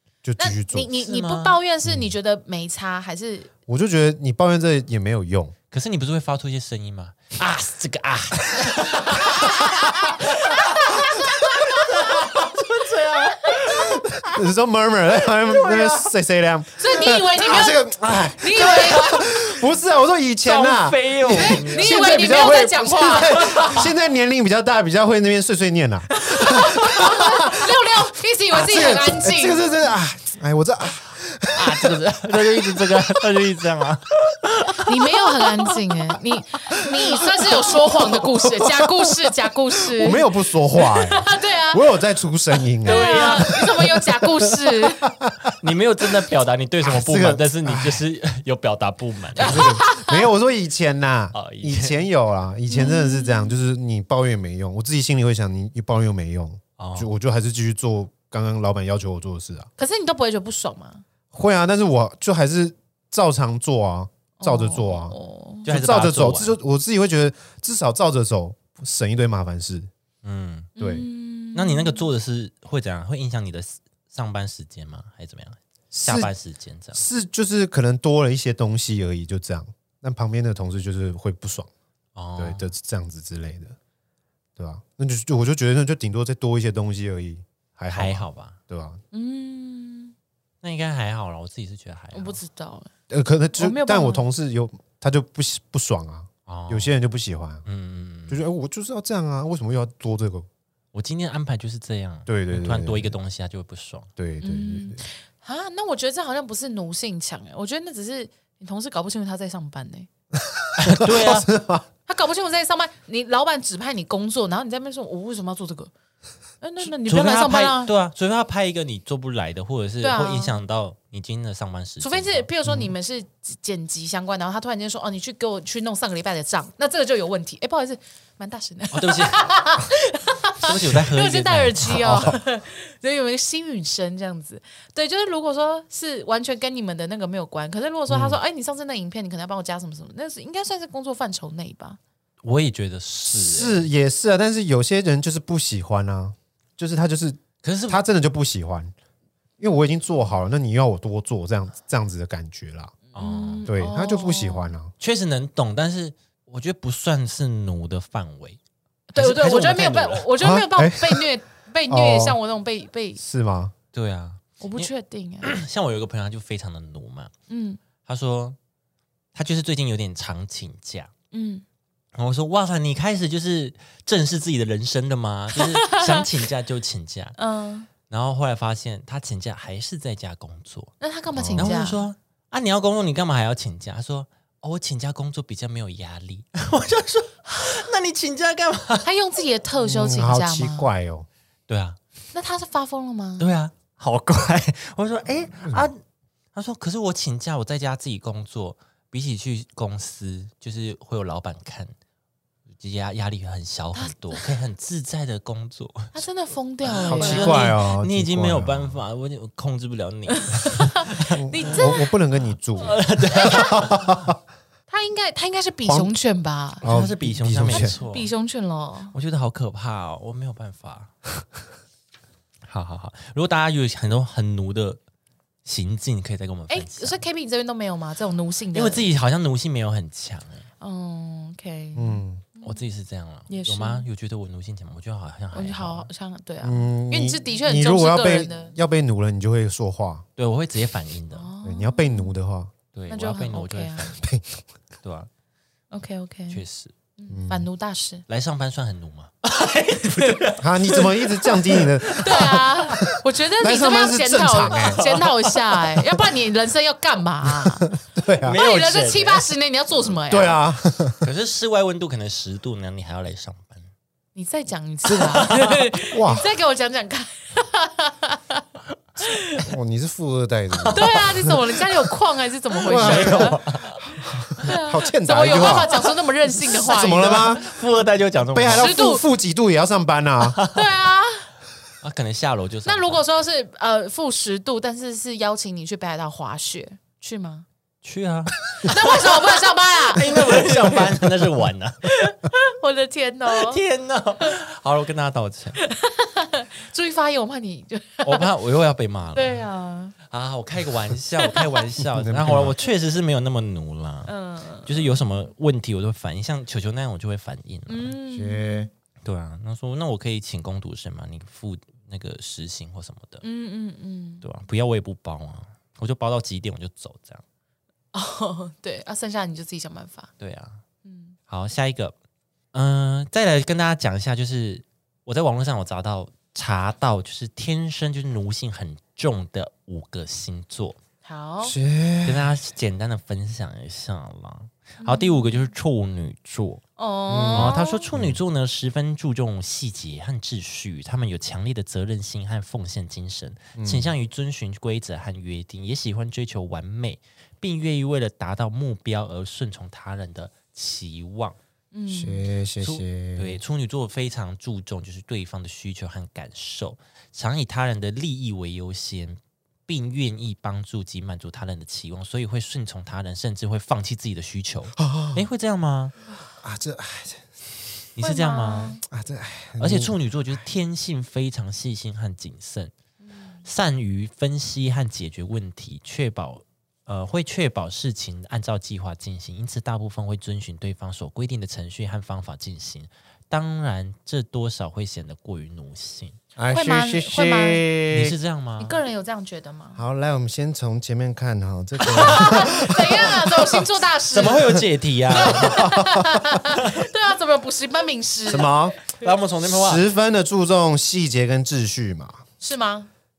就那继续做你。你是你不吗抱怨是你觉得没差，还是我就觉得你抱怨这也没有用，可是你不是会发出一些声音吗？啊，这个 啊，有时候 murmur 在旁啊边那边谁谁凉，所以你以为你没啊有，这个哎，你以为不是啊，我说以前呐、赵飞哦，你以现在为你比没较有会在讲话？现在现在年龄比较大，比较会那边碎碎念呐、啊。六六一直以为自己这很个安这个静，是真的啊！哎，我这 啊，啊，这个是， 他就一直这个，他就一直这样啊。你没有很安静哎，你你算是有说谎的故事，假故事，假故事。我没有不说话哎、啊，对啊，我有在出声音哎、对啊，你怎么有假 故事？你没有真的表达你对什么不满，啊这个但是你就是有表达不 满。没有，我说以前呐、哦以以前前有啦，以前真的是这样，就是你抱怨没用，我自己心里会想，你你抱怨又没用，哦就我就还是继续做刚刚老板要求我做的事啊。可是你都不会觉得不爽吗？会啊，但是我就还是照常做啊，照着做啊，哦，就还是照把它着做走，完这就我自己会觉得至少照着走，省一堆麻烦事。嗯，对，嗯那你那个做的是会怎样？会影响你的 s- 上班时间吗？还是怎么样？下班时间这样？是就是可能多了一些东西而已，就这样。那旁边的同事就是会不爽，哦，对的，这样子之类的，对吧、那就就我就觉得那就顶多再多一些东西而已，还好，还，好吧？对吧、嗯，那应该还好了，我自己是觉得还好。我不知道哎，呃，可能就我没有办法但我同事有他就不喜不爽啊，哦有些人就不喜欢啊、嗯，嗯嗯就觉得、哎我就是要这样啊，为什么又要多这个？我今天安排就是这样。对对对你突然对多一个东西，他就会不爽。对对对嗯对，啊，那我觉得这好像不是奴性强哎，我觉得那只是你同事搞不清楚他在上班呢、 对 啊，他搞不清楚在上班，你老板指派你工作，然后你在那边说我为什么要做这个？哎、那那你除不要非来他上拍班啊！对啊，除非他拍一个你做不来的，或者是对啊会影响到你今天的上班时间。除非是，譬如嗯说你们是剪辑相关，然后他突然间说：“哦，你去给我去弄上个礼拜的账。”那这个就有问题。哎，不好意思，蛮大声的，哦，对 不起，对不起，我在喝因为一我是点戴耳奶。机哦， 所以有一个心语声这样子。对，就是如果说是完全跟你们的那个没有关，可是如果说他说：“哎，你上次那影片，你可能要帮我加什么什么”，那是应该算是工作范畴内吧？我也觉得是，欸是也是啊，但是有些人就是不喜欢啊，就是他就是可是他真的就不喜欢，因为我已经做好了，那你要我多做这样这样子的感觉啦，哦，对，他就不喜嗯哦欢啊啦。确实能懂，但是我觉得不算是奴的范围。对还是对，还是我觉得们没有太办努了，我觉得没有办啊法被虐被虐，哦像我那种被被，是吗？对啊， 我不你确定哎、像我有一个朋友，他就非常的奴嘛，嗯他说他就是最近有点常请假，嗯，然后我说：“哇塞，你开始就是正视自己的人生了吗？就是想请假就请假。嗯，”然后后来发现他请假还是在家工作，那他干嘛请然后我假？就说：“啊，你要工作，你干嘛还要请假？”他说：“哦，我请假工作比较没有压力。” 我就说：“那你请假干嘛他用自己的特休请嗯好假吗？奇怪哦，？”对啊，那他是发疯了吗？对啊，好怪。 我就说：“哎啊，他说，可是我请假，我在家自己工作，比起去公司，就是会有老板看。”压压力很小很多，可以很自在的工作。啊他真的疯掉了耶，哎好奇怪哦好奇怪哦你已经没有办法，我已经我控制不了 你。你这我我不能跟你哦住，他应该他应该是比熊犬吧？他是比熊上没哦比熊错，比熊犬咯。我觉得好可怕哦，我没有办 法。好好好，如果大家有很多很奴的行径，可以再跟我们哎、分享。所以 K B 你这边都没有吗？这种奴性的，因为我自己好像奴性没有很强哎、嗯，OK， 嗯我自己是这样了，也是有吗？有觉得我奴性强吗？我觉得好像我觉还得好，好像对啊，嗯，因为你是的确很你重如视果要个被人的，要被奴了，你就会说话。对我会直接反应的。对，你要被奴的话，对，哦那我就要被很奴我就 OK 会啊嗯反应，被对 啊， ，OK OK，确实。，嗯反奴大师 来上班算很奴吗？啊，你怎么一直降低你 的？对啊，我觉得你这边要检来上讨班是正常欸检讨一下，哎，要不然你人生要干嘛啊？对啊没，不然有你人生钱欸七八十年你要做什么呀？欸对，啊， 可是室外温度可能十度呢，你还要来上 班？你再讲一次啊， 哇，再给我讲讲看。哦，你是富二代的， 对啊，你怎么了？你家里有矿还是怎么回没事？有，好欠怎打么一句有办法话，讲出那么任性 的话？怎么了？吗？富二代就讲这北海么道十度负负几度也要上班 啊？对啊，啊，可能下楼就上那班如果说是呃负十度，但是是邀请你去北海道滑雪，去 吗？去啊，那为什么我不能上班 啊？因为我在上班，那是玩呢、我的天哦！ 天哪！好了，我跟大家道歉， 注意发言，我怕你就我怕我又要被骂了。 对啊，啊，我开个玩笑，我开玩笑。然后我确实是没有那么奴啦，嗯就是有什么问题我都会反应，像球球那样我就会反应啊、嗯学对啊，那说那我可以请工读生嘛，你付那个时薪或什么的，嗯嗯嗯，对吧、不要我也不包啊，我就包到几点我就走这样。哦 对，啊，剩下你就自己想办法。对啊，嗯好，下一个，嗯、再来跟大家讲一下，就是我在网络上我找到查到，就是天生就是奴性很重的五个星座。好，学跟大家简单的分享一下啦。好，第五个就是处女座哦嗯哦，他说处女座呢十分注重细节和秩序，他们有强烈的责任心和奉献精神，倾向于遵循规则和约定，也喜欢追求完美，并愿意为了达到目标而顺从他人的期望。学学处学，对，处女座非常注重就是对方的需求和感受，常以他人的利益为优先，并愿意帮助及满足他人的期望，所以会顺从他人，甚至会放弃自己的需求。诶，会这样吗？啊，这哎这你是这样吗？啊这哎，而且处女座就是天性非常细心和谨慎，善于分析和解决问题，确保呃会确保事情按照计划进行，因此大部分会遵循对方所规定的程序和方法进行。当然，这多少会显得过于奴性。哎会吗学会吗你学是学，这样吗你？个人有这样觉得 吗？好，来，我们先从前面看哈，这个怎样啊？怎么有星座大 师？怎么会有解题啊？对啊？怎么有补习班名师什？么让我们从那边话。十分的注重细节跟秩序嘛，是吗